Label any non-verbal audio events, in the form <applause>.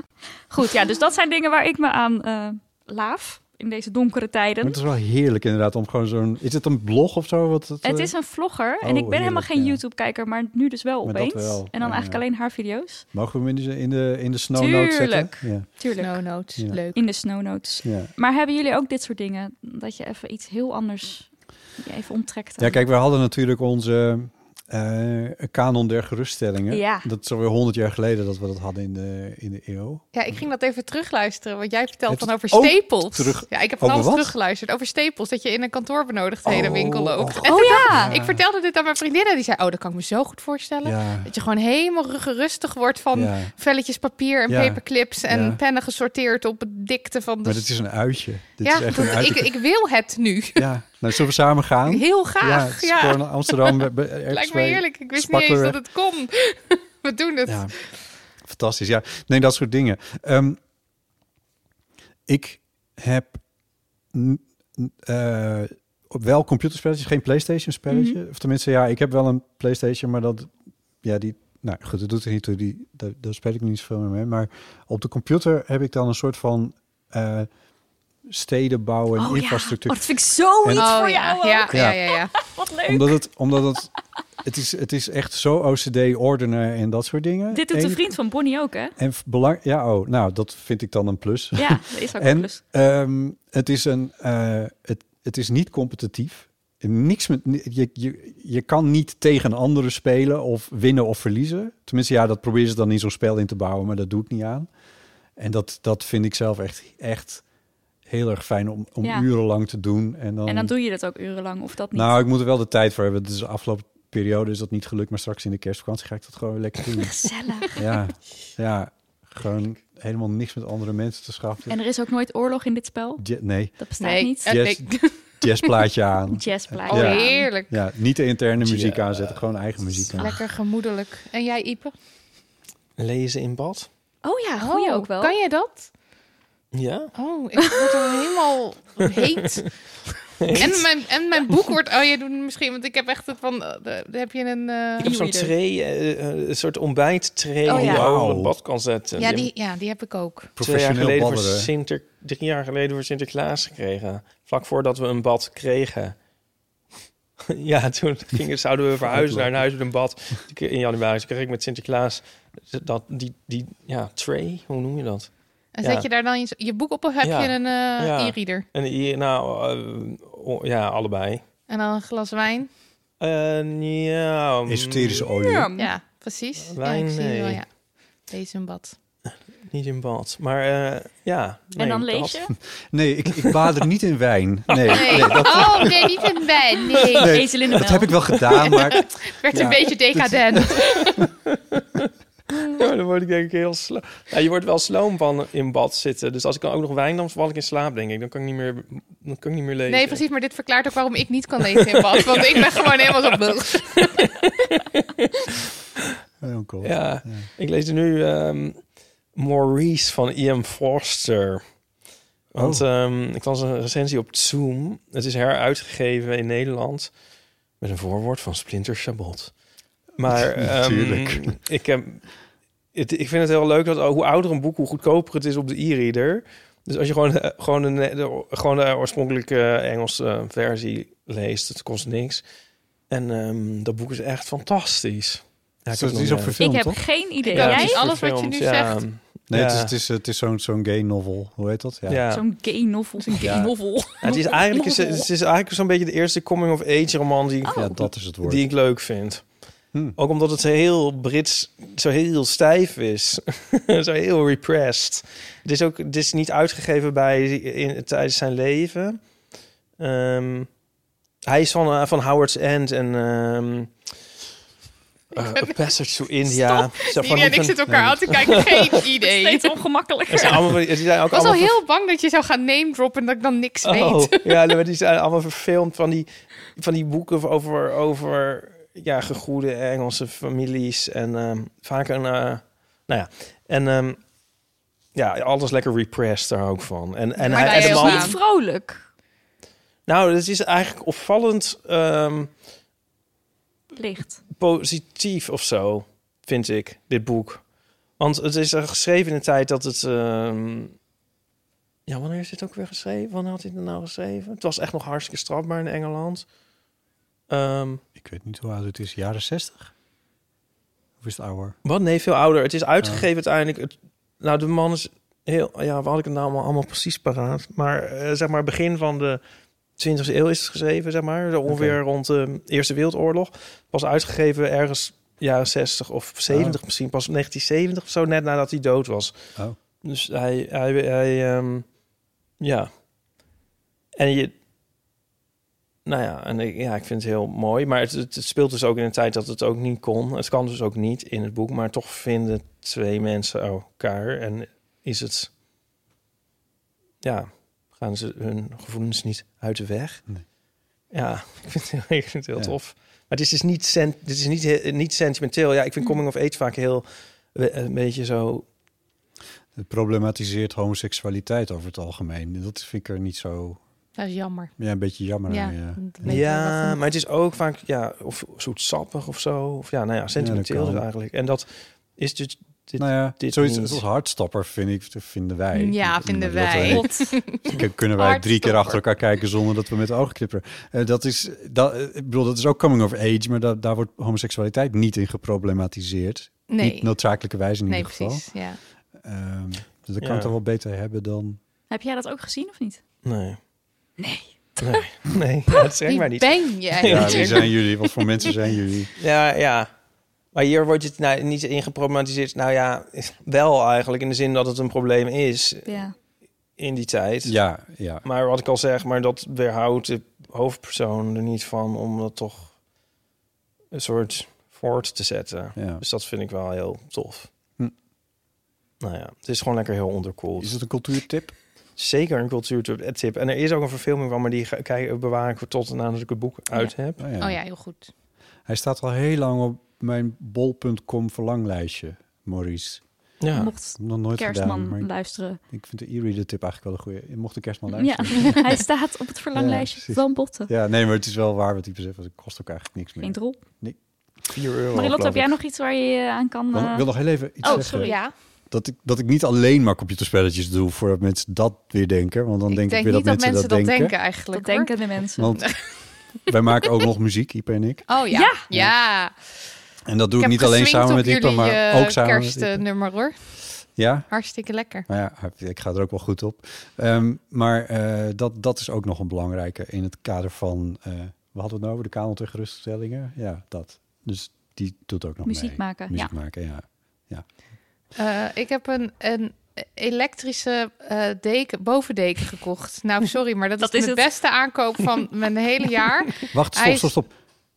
Goed, ja, dus dat zijn dingen waar ik me aan eh, laaf in deze donkere Maar tijden. het is wel heerlijk inderdaad om gewoon zo'n... Is het een blog of zo? Wat het, Het eh, is een vlogger en Oh, ik ben helemaal heerlijk, geen ja. YouTube-kijker, maar nu dus wel Maar dat opeens. wel, En dan ja, eigenlijk ja. alleen haar video's. Mogen we hem in de, in de, in de snow note zetten? Tuurlijk. Ja. Tuurlijk, No notes, Ja. leuk. in de snow notes. Ja. Maar hebben jullie ook dit soort dingen? Dat je even iets heel anders je even omtrekt? ja, kijk, we hadden natuurlijk onze eh kanon der geruststellingen. Ja. Dat is alweer honderd jaar geleden dat we dat hadden in de, in de eeuw. Ja, ik ging dat even terugluisteren, want jij vertelt Heeft dan over het ook stapels. terug- Ja, ik heb Over van alles wat? teruggeluisterd over stapels, dat je in een kantoorbenodigdhedenwinkel Oh, loopt. oh, En Oh ja! ik vertelde dit aan mijn vriendinnen, die zei, oh, dat kan ik me zo goed voorstellen. Ja. Dat je gewoon helemaal ru- gerustig wordt van Ja. velletjes papier en Ja. paperclips en Ja. pennen gesorteerd op de dikte van de... Maar dit is een uitje. Dit dus ja, is echt dat- een uitje. ik, ik wil het nu. Ja, nou, zullen we samen gaan? Heel Ja, het graag. is Ja, gewoon Amsterdam. be- be- ergens <laughs> Lijkt me bij heerlijk. Ik wist niet Spakkelen. eens dat het kon. <laughs> We doen het. Ja, <laughs> fantastisch. Ja, nee, dat soort dingen. Ehm, ik heb n- n- eh, op wel computerspelletjes, geen PlayStation spelletje. Mhm. Of tenminste, ja, ik heb wel een PlayStation, maar dat, ja, die, nou goed, dat doet er niet toe. Die, daar, daar speel ik niet zoveel meer mee. Maar op de computer heb ik dan een soort van eh steden bouwen, en Oh, infrastructuur. Ja. Oh, dat vind ik zo En- iets Oh, voor ja. jou. Ja, ook. ja, ja, <laughs> ja. Wat leuk. Omdat het, omdat het, het is, het is echt zo OCD ordenen en dat soort dingen. Dit doet Eén- de vriend van Bonnie ook, hè? En v- belang, ja, oh, nou, dat vind ik dan een plus. Ja, dat is ook een en plus. ehm, het is een, eh, het, het is niet competitief. Niks met, ni- je, je, je kan niet tegen anderen spelen of winnen of verliezen. Tenminste, ja, dat proberen ze dan in zo'n spel in te bouwen, maar dat doet niet aan. En dat, dat vind ik zelf echt, echt heel erg fijn om, om Ja. urenlang te doen. En dan, En dan doe je dat ook urenlang of dat niet. Nou, ik moet er wel de tijd voor hebben. Dus de afgelopen periode is dat niet gelukt. Maar straks in de kerstvakantie ga ik dat gewoon weer lekker doen. Gezellig. ja, ja, gewoon helemaal niks met andere mensen te schaffen. En er is ook nooit oorlog in dit spel. Ja- nee, Dat bestaat niet. eh, Yes. nee. jazzplaatje <laughs> aan. Jazzplaatje. Oh, Ja. heerlijk. Ja, niet de interne muziek aanzetten, gewoon eigen muziek aan. Lekker gemoedelijk. En jij, Ipe? Lezen in bad? Oh ja, goeie ook wel. Kan jij dat? Ja. Oh, ik word er <laughs> helemaal heet. <laughs> En mijn, en mijn <laughs> boek wordt... Oh, jij doet het misschien... Want ik heb echt het van... eh, de- heb je een... eh, Ik heb zo'n tray, eh, eh, een soort ontbijttray Oh, die je ja. over Wauw. het bad kan zetten. ja, die, ja, die heb ik ook. twee jaar Professioneel geleden voor babbelen. Sinter, drie jaar geleden voor Sinterklaas gekregen. Vlak voordat we een bad kregen. <laughs> ja, toen gingen, zouden we verhuizen naar een huis met een bad. In januari toen kreeg ik met Sinterklaas dat, die, die ja, tray, hoe noem je dat? En Ja. zet je daar dan je, je boek op of heb Ja. je een eh, Ja. e-reader? En die, nou, eh, o- ja, allebei. En dan een glas wijn? Eh, ja, mm, Esoterische olie. Ja. Ja, precies. Wijn, ja, ik zie het wel, nee. ja. Deze een bad. Niet in bad. Maar eh, ja. nee, En dan dat. lees je. Nee, ik, ik baad er niet in wijn. Nee, Nee. Oh, nee, niet een wijn. Nee. Nee, Ezel in de dat mel. heb ik wel gedaan, maar Werd Ja. een beetje decadent. <laughs> Ja, maar dan word ik denk ik heel sla- Ja, je wordt wel sloom van in bad zitten. Dus als ik dan ook nog wijn nam, val ik in slaap, denk ik. Dan kan ik niet meer, dan kan ik niet meer lezen. Nee, precies. Maar dit verklaart ook waarom ik niet kan lezen in bad. Want ik ben gewoon helemaal zo... <laughs> bleh. Oh, cool. Ja, ik lees nu ehm, Maurice van E.M. Forster. Want Oh. ehm, ik las een recensie op Zoom. Het is heruitgegeven in Nederland. Met een voorwoord van Splinter Chabot. <laughs> Maar ehm, Natuurlijk. ik, heb, het, ik vind het heel leuk dat oh, hoe ouder een boek, hoe goedkoper het is op de e-reader. Dus als je gewoon, eh, gewoon, de, ne- de- gewoon de oorspronkelijke eh, Engelse versie leest, het kost niks. En ehm, dat boek is echt fantastisch. Ja, ik Dus heb die is nog meer. ook Ik verfilmd, heb toch? geen idee. Ja, Jij? precies. alles wat je nu Verfilmd, zegt. Nee, het is, Ja. het is, het is zo'n, zo'n gay novel. Hoe heet dat? Ja. Ja. Ja. Zo'n gay novel. Zo'n gay Ja. novel. Ja, het is eigenlijk, is- het is eigenlijk zo'n beetje de eerste coming-of-age roman die, ik- Ja, dat is het Oh. woord. die ik leuk vind. Hm. Ook omdat het heel Brits, zo heel stijf is. <laughs> zo heel repressed. Het is ook het is niet uitgegeven bij, in, tijdens zijn leven. Ehm, hij is van, eh, van Howard's End en ehm eh, A Passage to India. Zo van Jullie en ik een- zitten elkaar aan te <laughs> kijken. Geen idee. <laughs> Steeds Ik het zijn ongemakkelijker. allemaal, het zijn ook was al allemaal heel bang dat je zou gaan name droppen en dat ik dan niks weet. Oh, <laughs> ja, maar die zijn allemaal verfilmd van die, van die boeken over, over ja, gegoede Engelse families. En ehm, vaak een... eh, nou ja, en ehm, ja, alles lekker repressed daar ook van. En, en, Maar hij, hij en de is man- allemaal- niet vrolijk. Nou, het is eigenlijk opvallend ehm, Licht. positief of zo, vind ik, dit boek. Want het is er geschreven in de tijd dat het... ehm, ja, wanneer is dit ook weer geschreven? Wanneer had hij het nou geschreven? Het was echt nog hartstikke strafbaar in Engeland. Ehm, Ik weet niet hoe oud het is. Jaren 60? Of is het ouder? Wat? Nee, veel ouder. Het is uitgegeven uiteindelijk. Het, nou, de man is heel... Ja, waar had ik het nou allemaal, allemaal precies paraat? Maar eh, zeg maar begin van de 20e eeuw is het geschreven, zeg maar. Zo ongeveer rond de Eerste Wereldoorlog. Pas uitgegeven ergens jaren 60 of 70 misschien. Pas 1970 of zo, net nadat hij dood was. Oh. Dus hij... hij, hij ehm, ja. En je... Nou ja, en ik, ja, ik vind het heel mooi. Maar het, het, het speelt dus ook in een tijd dat het ook niet kon. Het kan dus ook niet in het boek. Maar toch vinden twee mensen elkaar. En is het... Ja, gaan ze hun gevoelens niet uit de weg. Nee. Ja, <laughs> ik vind het heel, ik vind het heel Ja. tof. Maar dit is, niet, sen, dit is niet, he- niet sentimenteel. Ja, ik Hm. vind coming of age vaak heel... we- Een beetje zo... Het problematiseert homoseksualiteit over het algemeen. Dat vind ik er niet zo... Dat is jammer. Ja, een beetje jammer Ja, aan. Ja. dat weet je wel. Ja, maar het is ook vaak... Ja, of zoetsappig of zo. Of ja, nou ja, sentimenteel kan. dus eigenlijk. En dat is dus... Dit, nou ja, dit zoiets niet. als hardstopper vind ik, vinden wij. Ja, Dat- vinden dat wij. weet ik. K- Kunnen wij drie keer Hardstopper. achter elkaar kijken zonder dat we met de ogen knipperen. Eh, dat is, dat, eh, ik bedoel, dat is ook coming of age, maar da- daar wordt homoseksualiteit niet in geproblematiseerd. Nee. Niet noodzakelijke wijze in Nee, ieder geval. precies. Ja. Ehm, dus dat kan Ja. het toch wel beter hebben dan... Heb jij dat ook gezien of niet? Nee. Nee. Nee, <laughs> <laughs> nee dat trekt Wie mij niet. ben jij? Ja, wie zijn jullie? Wat voor mensen zijn jullie? Ja, ja. Maar hier wordt het nou, niet ingeproblematiseerd. Nou ja, wel eigenlijk. In de zin dat het een probleem is Ja. in die tijd. Ja, ja. Maar wat ik al zeg, maar dat weerhoudt de hoofdpersoon er niet van om dat toch een soort voort te zetten. ja. Dus dat vind ik wel heel tof. Hm. Nou ja, het is gewoon lekker heel onderkoeld. Is het een cultuurtip? Zeker een cultuurtip. En er is ook een verfilming van, maar die ga- kijk, bewaar ik tot nadat ik het boek uit heb. Oh Oh ja, heel goed. Hij staat al heel lang op mijn bol.com verlanglijstje, Maurice. Ik Ja. Mocht heb hem nog nooit Kerstman gedaan, maar ik- luisteren. ik vind de e-reader tip eigenlijk wel een goeie. Je mocht de Kerstman Ja, luisteren. <laughs> hij staat op het Ja, verlanglijstje precies. van Botten. Ja. nee, maar het is wel waar wat ik besef. want Het kost ook eigenlijk niks Geen meer. drol. Oh, 4 euro. Marilotte, geloof heb jij ik. nog iets waar je eh, aan kan... Want eh, ik wil nog heel even iets Oh, zeggen. sorry. Ja. Dat ik, dat ik niet alleen maar computerspelletjes doe voordat mensen dat weer denken. Want dan ik denk, denk, ik weer niet dat mensen dat denken. eigenlijk. dat hoor. denken de mensen. Want wij maken ook nog muziek, Ipe en ik. Oh ja. Ja. Ja. En dat doe Ik ik heb niet alleen geswingd samen op met Ipe, jullie, maar eh, ook samen met Ipe. kerstnummer hoor. Ja, Hartstikke lekker. Nou ja, ik ga er ook wel goed op. Ehm, maar eh, dat, dat is ook nog een belangrijke in het kader van... eh we hadden het nou over de kanon tegen ruststellingen. Ja, dat. Dus die doet ook nog Muziek mee. maken, Muziek ja. maken, ja. Eh, ik heb een, een elektrische eh, deken, bovendeken gekocht. Nou, sorry, maar <laughs> dat, Dat is, is de het. beste aankoop <laughs> van mijn hele jaar. Wacht, Hij stop, is- stop, stop.